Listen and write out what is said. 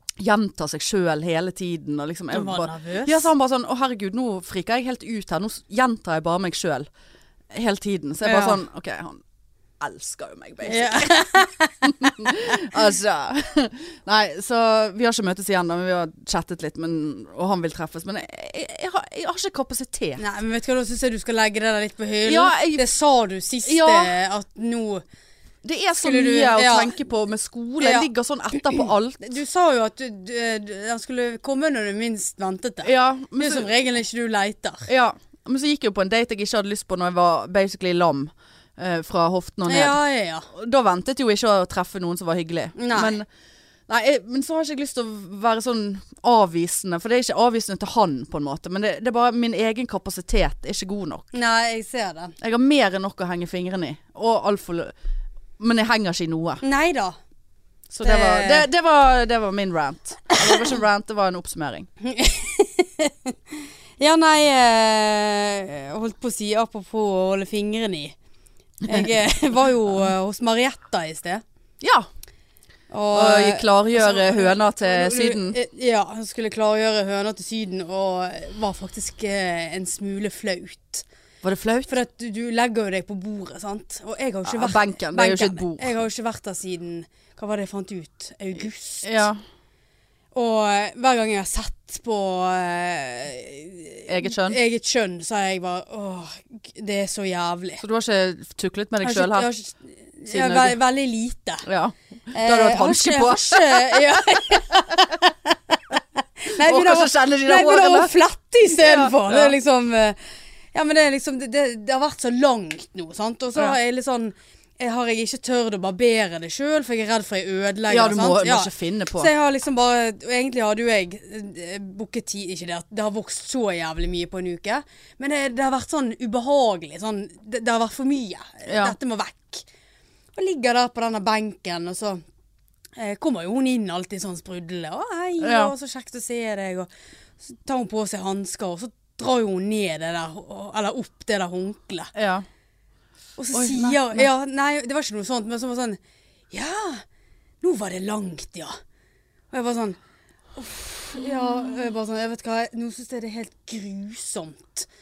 gjenta seg sjøl hele tiden. Og liksom, Du jeg var bare, nervøs? ja, så han bare sånn Å herregud, nå friker jeg helt ut her, nå s- gjentar jeg bare meg sjøl hele tiden. Så jeg bare Ja. sånn OK, han elsker jo meg, basically. Ja. Altså Nei, så vi har ikke møtes igjen, da, men vi har chattet litt, men, og han vil treffes. Men jeg, jeg, jeg, har, jeg har ikke kapasitet. Nei, men vet du hva, da syns jeg du skal legge det der litt på hyllen. Ja, jeg- Det sa du sist, Ja. eh, at nå Det er så Skulle du- mye å ja. tenke på med skole. Ja. Jeg ligger sånn etterpå alt. Du sa jo at du, du, eh, du, han skulle komme når du minst ventet det. Ja, Det men er sånn- så, som regel ikke du leiter. ja, men så gikk jeg jo på en date jeg ikke hadde lyst på når jeg var basically lam eh, fra hoften og ned. Ja, ja, ja. Da ventet jo ikke å treffe noen som var hyggelig. Nei. Men, nei, jeg, men så har jeg ikke lyst til å være sånn avvisende, for det er ikke avvisende til han, på en måte. Men det, det er bare min egen kapasitet er ikke god nok. Nei, jeg ser den. Jeg har mer enn nok å henge fingrene i. Og altfor lø- Men jeg henger ikke i noe. Nei da. Så det Det- var, det, det var, det var min rant. Eller, Det var ikke en rant, det var en oppsummering. Ja, nei eh, Holdt på å si apropos å holde fingrene i. Jeg eh, var jo eh, hos Marietta i sted. Ja. Og, Og klargjøre altså, høna til og du- Syden. eh, Ja, hun skulle klargjøre høna til Syden, og var faktisk eh, en smule flaut. Var det flaut? For at du, du legger jo deg på bordet, sant. Og jeg har jo ikke Ja, vært benken, det er jo ikke et bord. Jeg har jo ikke vært der siden Hva var det jeg fant ut? August. Ja. Og eh, hver gang jeg har sett på eh, Eget kjønn? Eget kjønn, så har jeg bare Åh, g- det er så jævlig. Så du har ikke tuklet med deg Jeg sjøl har her? ikke- jeg har ikke- siden ja, ve veldig lite. Eh, Ja. Da har du hatt hanske på. Nei, men Orker det ikke var å kjenne Nei, de der men det var hårene. flette istedenfor. Ja, Det ja. er liksom eh, Ja, men det er liksom Det, det, det har vært så langt nå, sant. Og så Ja. har jeg litt sånn jeg har jeg ikke tørt å barbere det sjøl, for jeg er redd for jeg ødelegger Ja, du må, sant? må ikke finne på. Så jeg har liksom bare Og egentlig hadde jo jeg eh, booket tid Ikke det at det har vokst så jævlig mye på en uke, men det, det har vært sånn ubehagelig. Sånn, det, det har vært for mye. Ja. Dette må vekk. Og ligger der på denne benken, og så eh, kommer jo hun inn alltid sånn sprudlende. Å, hei, Ja. og så kjekt å se deg. Og så tar hun på seg hansker, og så drar jo hun ned det der, eller opp det der håndkleet. Ja. Og så Oi, nei, sier nei. Ja, nei, det var ikke noe sånt, men så var det sånn Ja, nå var det langt, ja. Og jeg var sånn Uff, ja. og Jeg bare sånn, jeg vet hva, jeg- nå syns jeg det er helt grusomt.